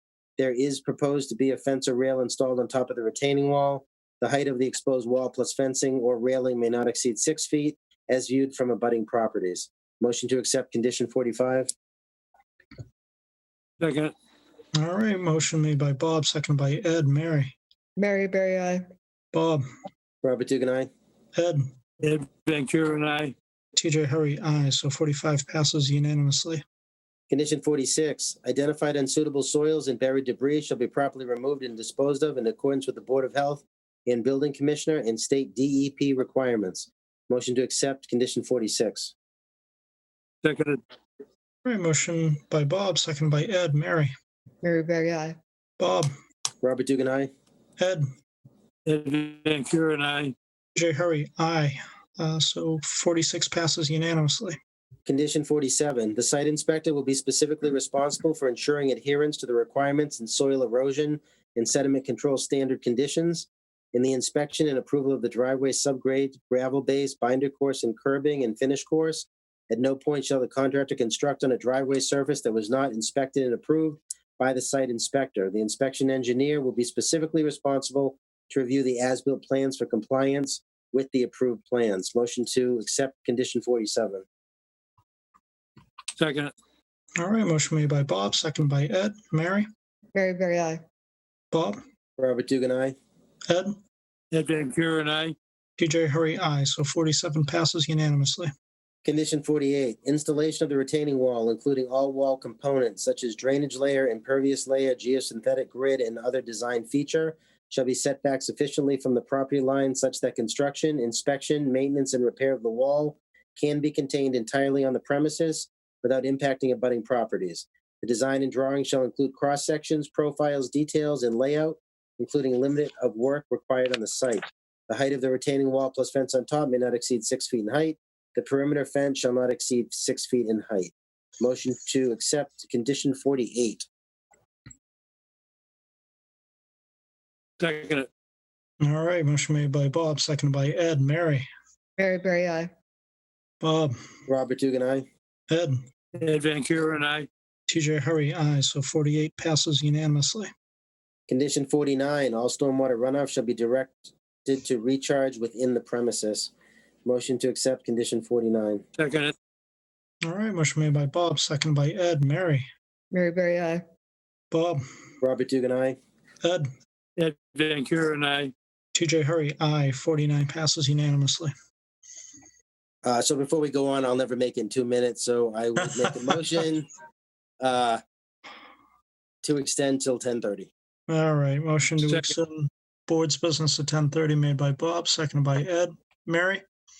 There is proposed to be a fence or rail installed on top of the retaining wall. The height of the exposed wall plus fencing or railing may not exceed six feet as viewed from abutting properties. Motion to accept condition forty-five? Second, All right, motion made by Bob, seconded by Ed, Mary, Mary Berry I. Bob, Robert Dugan, aye. Ed, Ed Ventura and I. TJ Hurry, aye. So 45 passes unanimously. Condition forty-six, identified unsuitable soils and buried debris shall be properly removed and disposed of in accordance with the Board of Health and Building Commissioner and state DEP requirements. Motion to accept condition forty-six. Seconded, All right, motion by Bob, seconded by Ed, Mary, Mary Berry I. Bob, Robert Dugan, aye. Ed, Ed Ventura and I. TJ Hurry, aye. Uh, So 46 passes unanimously. Condition forty-seven, the site inspector will be specifically responsible for ensuring adherence to the requirements in soil erosion and sediment control standard conditions in the inspection and approval of the driveway subgrade, gravel base, binder course, and curbing and finish course. At no point shall the contractor construct on a driveway surface that was not inspected and approved by the site inspector. The inspection engineer will be specifically responsible to review the as-built plans for compliance with the approved plans. Motion to accept condition forty-seven. Second, All right, motion made by Bob, seconded by Ed, Mary, Mary Berry I. Bob, Robert Dugan, aye. Ed, Ed Ventura and I. TJ Hurry, aye. So 47 passes unanimously. Condition forty-eight, installation of the retaining wall, including all wall components such as drainage layer, impervious layer, geosynthetic grid, and other design feature shall be set back sufficiently from the property line such that construction, inspection, maintenance, and repair of the wall can be contained entirely on the premises without impacting abutting properties. The design and drawing shall include cross-sections, profiles, details, and layout, including limit of work required on the site. The height of the retaining wall plus fence on top may not exceed six feet in height. The perimeter fence shall not exceed six feet in height. Motion to accept condition forty-eight. Seconded, All right, motion made by Bob, seconded by Ed, Mary, Mary Berry I. Bob, Robert Dugan, aye. Ed, Ed Ventura and I. TJ Hurry, aye. So 48 passes unanimously. Condition forty-nine, all stormwater runoff shall be directed to recharge within the premises. Motion to accept condition forty-nine. Seconded, All right, motion made by Bob, seconded by Ed, Mary, Mary Berry I. Bob, Robert Dugan, aye. Ed, Ed Ventura and I. TJ Hurry, aye. 49 passes unanimously. Uh, so before we go on, I'll never make it in two minutes, so I would make a motion uh, to extend till ten thirty. All right, motion to Second. extend board's business at 10:30 made by Bob, seconded by Ed, Mary,